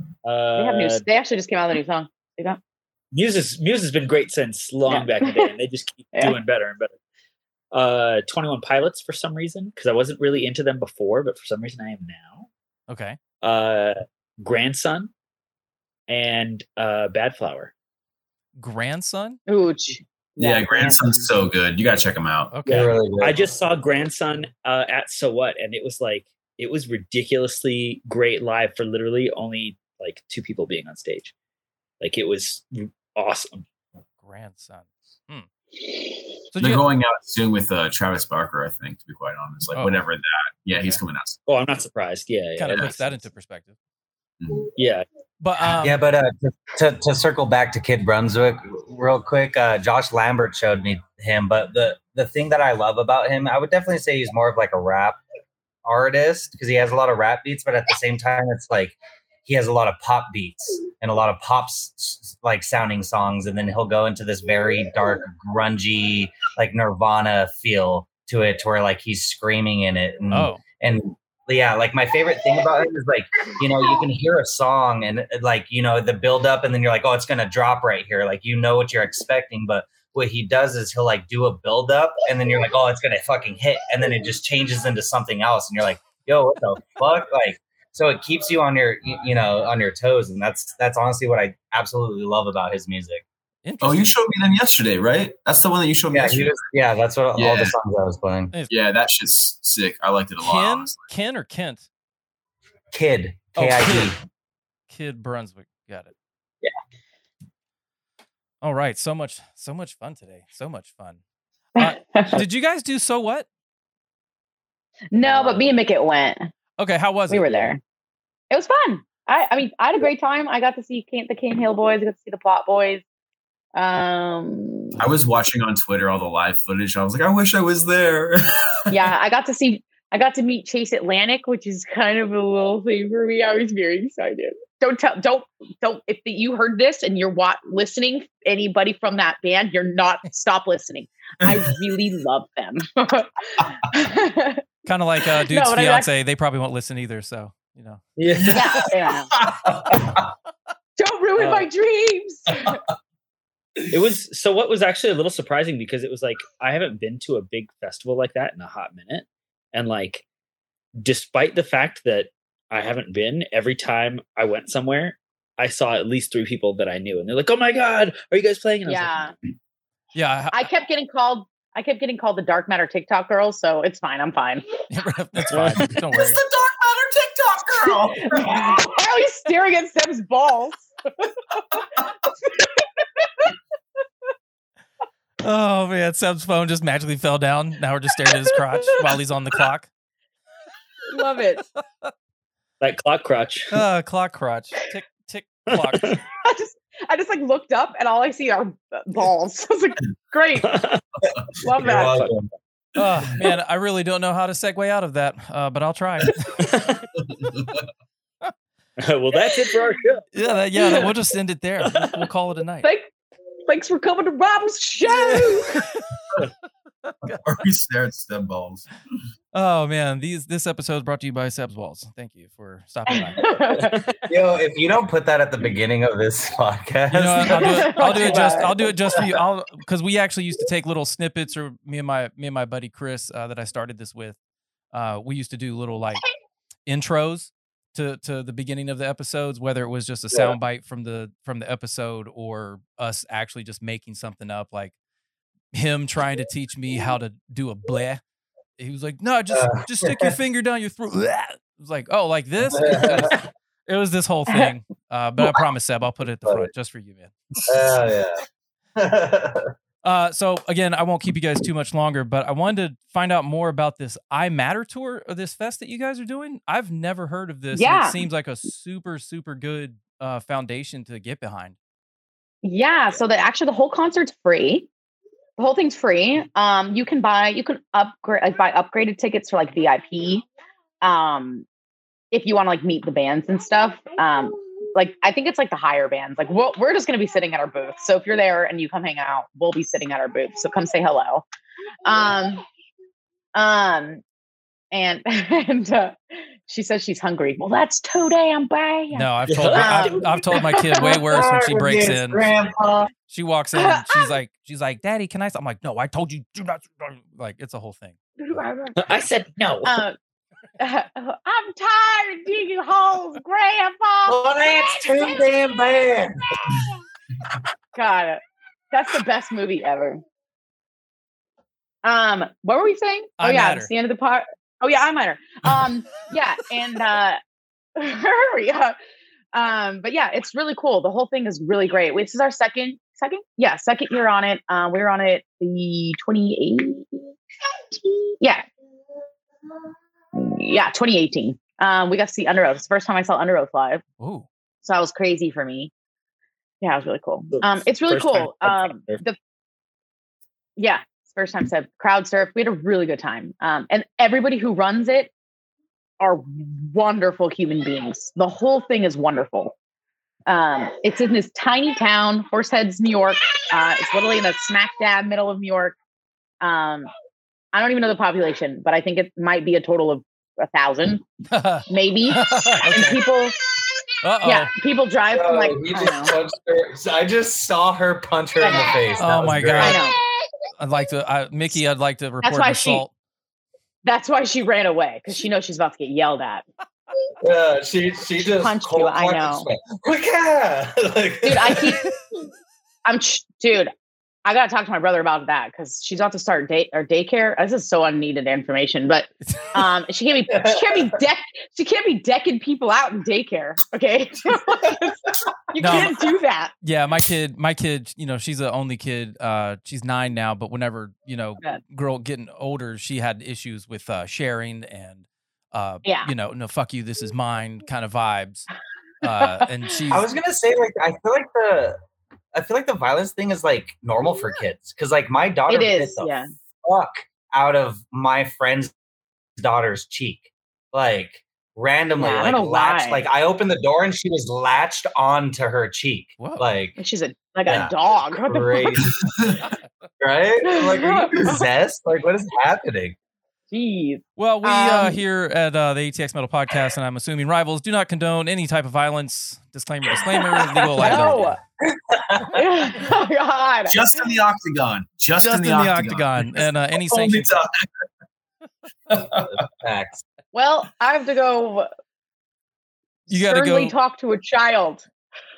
Uh, they have new they actually just came out with a new song See that? Muse is Muse has been great since long Yeah. back in the day, and they just keep Yeah. doing better and better. Uh, Twenty One Pilots for some reason because I wasn't really into them before, but for some reason I am now. Okay. Uh, Grandson and uh, Badflower. Grandson. Ooh, ch- Yeah, Grandson's so good. You gotta check him out. Okay. They're really good. I just saw Grandson uh, at So What, and it was like it was ridiculously great live for literally only like two people being on stage. Like it was awesome. Grandson. Hmm. So They're you- going out soon with uh, Travis Barker, I think, to be quite honest. Like Oh. whatever that. Yeah, he's coming out. Oh, I'm not surprised. Yeah, yeah, kind of that puts that into perspective. Yeah. But um, yeah, but uh, to, to to circle back to Kid Brunswick real quick, uh, Josh Lambert showed me him. But the the thing that I love about him, I would definitely say he's more of like a rap artist because he has a lot of rap beats, but at the same time, it's like he has a lot of pop beats and a lot of pops like sounding songs, and then he'll go into this very dark, grungy, like Nirvana feel to it, to where like he's screaming in it. And, oh, and yeah, like my favorite thing about him is like, you know, you can hear a song and uh, like, you know, the build up and then you're like, oh, it's gonna drop right here. Like you know what you're expecting, but what he does is he'll like do a build up and then you're like, oh, it's gonna fucking hit, and then it just changes into something else, and you're like, yo, what the fuck? Like, so it keeps you on your, you you know, on your toes, and that's that's honestly what I absolutely love about his music. Oh, you showed me them yesterday, right? That's the one that you showed me Yeah, he yesterday. was, yeah, that's what all the songs I was playing. yeah, that shit's sick. I liked it a lot. Ken, honestly. Ken or Kent? Kid, Oh, K I D. Kid. Kid Brunswick. Got it. Yeah. All right. So much, so much fun today. So much fun. Uh, Did you guys do so what? no, but me and Mickett went. Okay, how was We it? We were there. It was fun. I, I mean, I had a great time. I got to see Kane, the Cane Hill boys. I got to see the Plot boys. Um, I was watching on Twitter all the live footage. I was like, I wish I was there. yeah, I got to see. I got to meet Chase Atlantic, which is kind of a little thing for me. I was very excited. Don't tell. Don't don't. If you heard this and you're wa- listening, anybody from that band, you're not. Stop listening. I really love them. Kind of like uh, dude's but I- fiance. They probably won't listen either. So you know. Yeah. yeah, yeah. Don't ruin Uh, my dreams. It was so what was actually a little surprising because it was like I haven't been to a big festival like that in a hot minute. And like despite the fact that I haven't been, every time I went somewhere, I saw at least three people that I knew. And they're like, Oh my God, are you guys playing? And I was Yeah. like, Yeah, I kept getting called. I kept getting called the dark matter TikTok girl, so it's fine. I'm fine. that's fine. Don't worry. it's the Dark Matter TikTok girl. Why are you staring at Seb's balls? Oh man, Seb's phone just magically fell down. Now we're just staring at his crotch while he's on the clock. Love it. that clock crotch. Uh, clock crotch. Tick tick clock. I just, I just like looked up and all I see are balls. I was like, great, love You're that. welcome. Oh man, I really don't know how to segue out of that, uh, but I'll try. well, that's it for our show. yeah, that, yeah. We'll just end it there. We'll, we'll call it a night. Thank, thanks for coming to Rob's show. or we stare at stem balls. Oh man, these this episode is brought to you by Seb's Walls. Thank you for stopping by. Yo, if you don't put that at the beginning of this podcast, You know. I'll do it. I'll do it just. I'll do it just for you. I'll because we actually used to take little snippets, or me and my me and my buddy Chris uh, that I started this with. Uh, we used to do little like intros to to the beginning of the episodes, whether it was just a Yeah. sound bite from the from the episode or us actually just making something up, like him trying to teach me how to do a bleh. He was like, "No, just Uh. just stick your finger down your throat." It was like, "Oh, like this." It was, this whole thing. Uh, but I promise, Seb, I'll put it at the front just for you, man. Yeah. Uh, so again, I won't keep you guys too much longer, but I wanted to find out more about this I Matter tour or this fest that you guys are doing. I've never heard of this. Yeah. it seems like a super, super good uh, foundation to get behind. yeah. So the actually the whole concert's free. The whole thing's free. Um, you can buy you can upgrade like buy upgraded tickets for like VIP. Um, if you want to like meet the bands and stuff. Um, like I think it's like the higher bands. Like we'll, we're just gonna be sitting at our booth. So if you're there and you come hang out, we'll be sitting at our booth. So come say hello. Um, um, and and uh, she says she's hungry. Well, that's too damn bad. No, I've told I've, I've told my kid way worse when she breaks in. Grandpa. She walks in, she's like, she's like, Daddy, can I? I'm like, no, I told you, do not. Like, it's a whole thing. I said no. Um, I'm tired of digging holes, Grandpa. Well, that's too damn bad. God, that's the best movie ever. Um, what were we saying? Oh I yeah, Matter. it's the end of the part. Oh yeah, I matter. Um, yeah, and uh, yeah, um, but yeah, it's really cool. The whole thing is really great. This is our second, second, yeah, second year on it. Uh, we were on it the twenty eight. Yeah, yeah, 2018. Um, we got to see Underoath. It's the first time I saw Underoath live, Ooh. so that was crazy for me. Yeah, it was really cool. Um, it's really first cool. Um, the yeah, first time said crowd surf. We had a really good time. Um, and everybody who runs it are wonderful human beings. The whole thing is wonderful. Um, it's in this tiny town, Horseheads, New York. Uh, it's literally in the smack dab middle of New York. Um, I don't even know the population, but I think it might be a total of a thousand, maybe. And people, Uh-oh. yeah, people drive from like Yo, he I just know. her. I just saw her punch her in the face. That Oh my great. God. I know. I'd like to, I, Mickey. I'd like to report why an she- assault. That's why she ran away because she knows she's about to get yelled at. Yeah, she she just Punched cold you, I know. Quick, yeah. like, Dude, I keep. I'm ch- dude. I gotta talk to my brother about that because she's about to start day or daycare. This is so unneeded information, but um, she can't be she can't be deck she can't be decking people out in daycare. Okay, you No. can't do that. Yeah, my kid, my kid, you know, she's the only kid. Uh, she's nine now, but whenever you know, Yeah. girl getting older, she had issues with uh, sharing and, uh, Yeah. you know, no, fuck you, this is mine kind of vibes. Uh, and she. I was gonna say like I feel like the I feel like the violence thing is like normal for kids because like my daughter It bit is, the yeah. fuck out of my friend's daughter's cheek like randomly Yeah, I like don't know latched why. like I opened the door and she was latched onto her cheek Whoa. like And she's a like Yeah. a dog. Crazy right I'm like are you possessed like what is happening Jeez. Well, we uh, Um, here at uh, the ATX Metal Podcast, and I'm assuming rivals do not condone any type of violence. Disclaimer, disclaimer, legal liability. No. oh God. Just in the octagon. Just, Just in the octagon. and uh, any sanctions. time. Facts. Well, I have to go. You gotta sternly go- talk to a child.